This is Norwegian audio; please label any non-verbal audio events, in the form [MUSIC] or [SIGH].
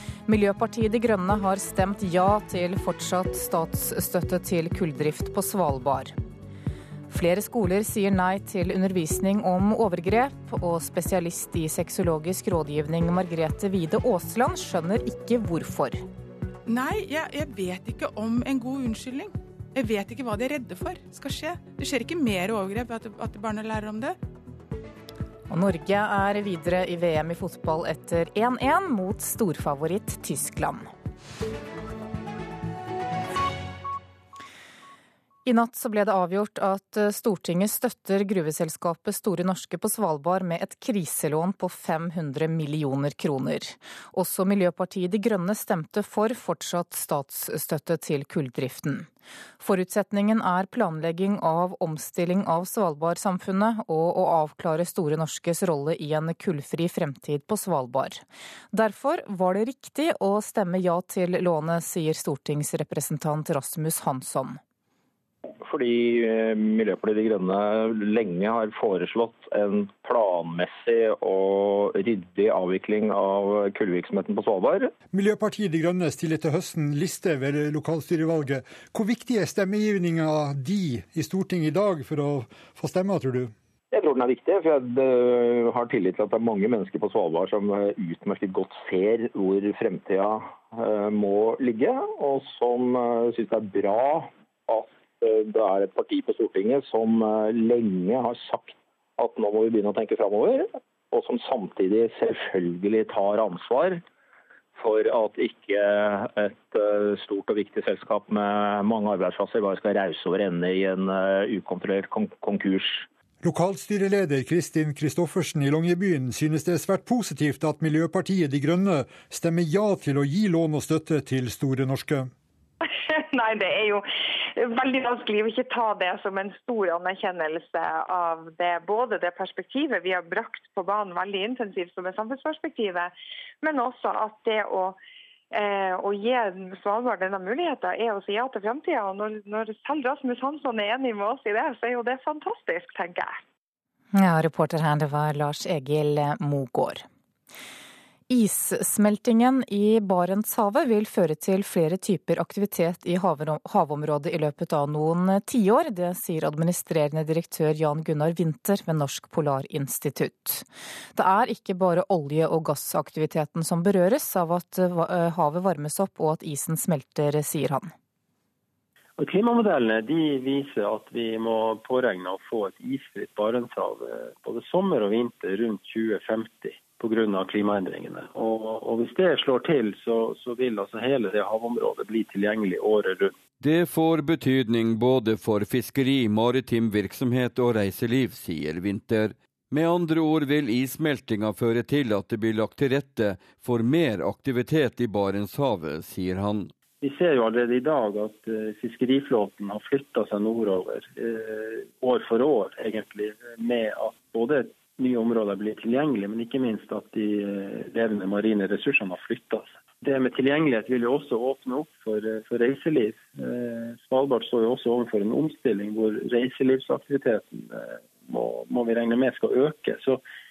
Miljøpartiet De Grønne har stemt ja til fortsatt statsstøtte til kulldrift på Svalbard. Flere skoler sier nei til undervisning om overgrep, og spesialist i sexologisk rådgivning Margrethe Wide Aasland skjønner ikke hvorfor. Nei, jeg, jeg vet ikke om en god unnskyldning. Jeg vet ikke hva de er redde for skal skje. Det skjer ikke mer overgrep at, at barna lærer om det. Og Norge er videre i VM i fotball etter 1-1 mot storfavoritt Tyskland. I natt så ble det avgjort at eh, Stortinget støtter gruveselskapet Store Norske på Svalbard med et kriselån på 500 millioner kroner. Også Miljøpartiet De Grønne stemte for fortsatt statsstøtte til kulldriften. Forutsetningen er planlegging av omstilling av Svalbard-samfunnet og å avklare Store Norskes rolle i en kullfri fremtid på Svalbard. Derfor var det riktig å stemme ja til lånet, sier stortingsrepresentant Rasmus Hansson fordi eh, Miljøpartiet De Grønne lenge har foreslått en planmessig og ryddig avvikling av kullvirksomheten på Svalbard. Miljøpartiet De Grønne stiller til høsten liste ved lokalstyrevalget. Hvor viktig er stemmegivninga di i Stortinget i dag for å få stemmer, tror du? Jeg tror den er viktig, for jeg eh, har tillit til at det er mange mennesker på Svalbard som eh, utmerket godt ser hvor fremtida må ligge, og som syns det er bra at det er et parti på Stortinget som eh, lenge har sagt at nå må vi begynne å tenke framover, og som samtidig selvfølgelig tar ansvar for at ikke et eh, stort og viktig selskap med mange arbeidsplasser bare skal rause over ende i en ukontrollert konkurs. Lokalstyreleder Kristin Kristoffersen i Longyearbyen synes det er svært positivt at Miljøpartiet De Grønne stemmer ja til å gi lån og støtte til Store Norske. [LAUGHS] Nei, det er jo veldig vanskelig å ikke ta det som en stor anerkjennelse av det, både det perspektivet vi har brakt på banen veldig intensivt som er samfunnsperspektivet, men også at det å, eh, å gi Svalbard denne muligheten er å si ja til framtida. Når, når selv Rasmus Hansson er enig med oss i det, så er jo det fantastisk, tenker jeg. Ja, reporter her, det var Lars Egil Mogård. Issmeltingen i Barentshavet vil føre til flere typer aktivitet i havområdet i løpet av noen tiår. Det sier administrerende direktør Jan Gunnar Winther ved Norsk Polarinstitutt. Det er ikke bare olje- og gassaktiviteten som berøres av at havet varmes opp og at isen smelter, sier han. Klimamodellene viser at vi må påregne å få et isfritt Barentshav både sommer og vinter rundt 2050 pga. klimaendringene. Og, og, Hvis det slår til, så, så vil altså hele det havområdet bli tilgjengelig året rundt. Det får betydning både for fiskeri, maritim virksomhet og reiseliv, sier Winther. Med andre ord vil issmeltinga føre til at det blir lagt til rette for mer aktivitet i Barentshavet, sier han. Vi ser jo allerede i dag at uh, fiskeriflåten har flytta seg nordover uh, år for år, egentlig, med at både nye områder blir tilgjengelige, men ikke minst at de eh, levende marine ressursene har flytta seg. Det med tilgjengelighet vil jo også åpne opp for, eh, for reiseliv. Eh, Svalbard står jo også overfor en omstilling hvor reiselivsaktiviteten må, må vi regne med skal øke. Så,